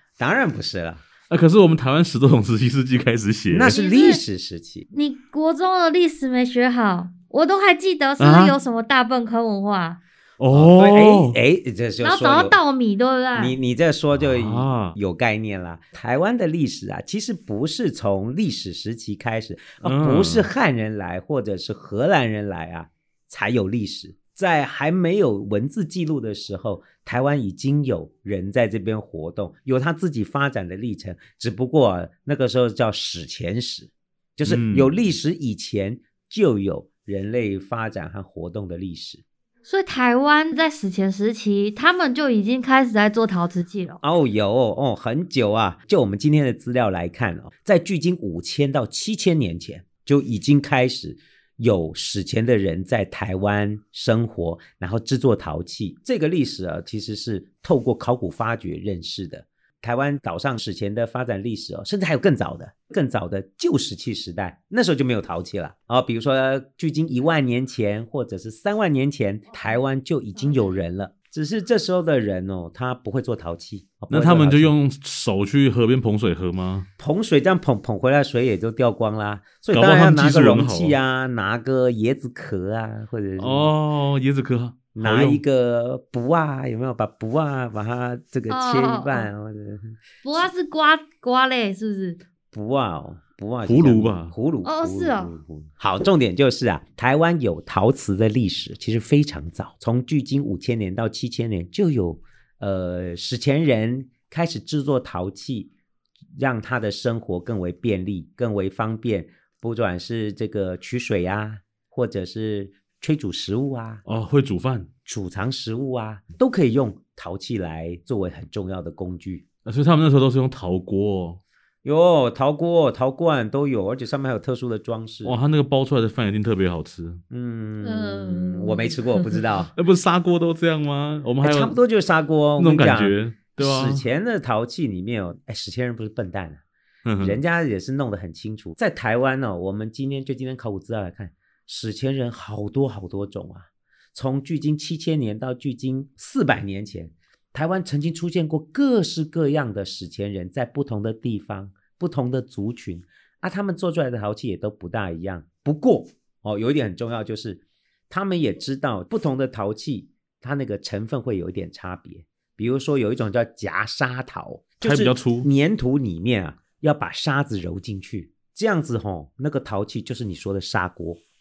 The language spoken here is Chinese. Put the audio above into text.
当然不是了，啊，可是我们台湾史都从十七世纪开始写，那是历史时期。你国中的历史没学好，我都还记得是不啊是有什么大笨坑文化，哦，对哎哎，这就然后说找到有稻米，对不对？你你这说就啊有概念啦。台湾的历史啊，其实不是从历史时期开始，嗯啊，不是汉人来或者是荷兰人来啊才有历史。在还没有文字记录的时候，台湾已经有人在这边活动，有他自己发展的历程。只不过、啊、那个时候叫史前史，就是嗯有历史以前就有人类发展和活动的历史。所以台湾在史前时期，他们就已经开始在做陶瓷器了。哦，有哦，很久啊。就我们今天的资料来看哦，在距今五千到七千年前就已经开始有史前的人在台湾生活，然后制作陶器。这个历史啊，其实是透过考古发掘认识的。台湾岛上史前的发展历史哦，甚至还有更早的、更早的旧石器时代，那时候就没有陶器了。啊，比如说距今一万年前或者是三万年前，台湾就已经有人了。只是这时候的人哦，他不会做陶器，哦那他们就。不会做陶器用手去河边捧水喝吗？捧水这样捧捧回来，水也就掉光啦。所以搞不当好然要他们拿技术个很容好器啊，拿个椰子壳啊，或者是哦，椰子壳好用，拿一个不啊，有没有把不啊把它这个切一半，或者不过它是瓜瓜类，是不是？不啊哦，不啊，葫芦吧葫芦哦葫芦是哦葫芦葫芦好，重点就是啊，台湾有陶瓷的历史其实非常早，从距今五千年到七千年就有呃史前人开始制作陶器，让他的生活更为便利、更为方便，不管是这个取水啊，或者是炊煮食物啊，哦，会煮饭，储藏食物啊，都可以用陶器来作为很重要的工具。啊所以他们那时候都是用陶锅哦、有陶锅、陶罐都有，而且上面还有特殊的装饰。哇，他那个包出来的饭一定特别好吃。嗯嗯，我没吃过，我不知道。那不是砂锅都这样吗？我们还哎有差不多就是砂锅那种我跟你感讲觉， 对啊吧、史前的陶器里面有，哎，史前人不是笨蛋、嗯啊，哼人家也是弄得很清楚。在台湾呢、我们今天就今天考古资料来看，史前人好多好多种啊，从距今七千年到距今四百年前，台湾曾经出现过各式各样的史前人，在不同的地方、不同的族群啊，他们做出来的陶器也都不大一样。不过哦，有一点很重要，就是他们也知道不同的陶器，它那个成分会有一点差别。比如说有一种叫夹沙陶，就还比是较粗粘土里面啊要把沙子揉进去，这样子吼、那个陶器就是你说的 砂锅。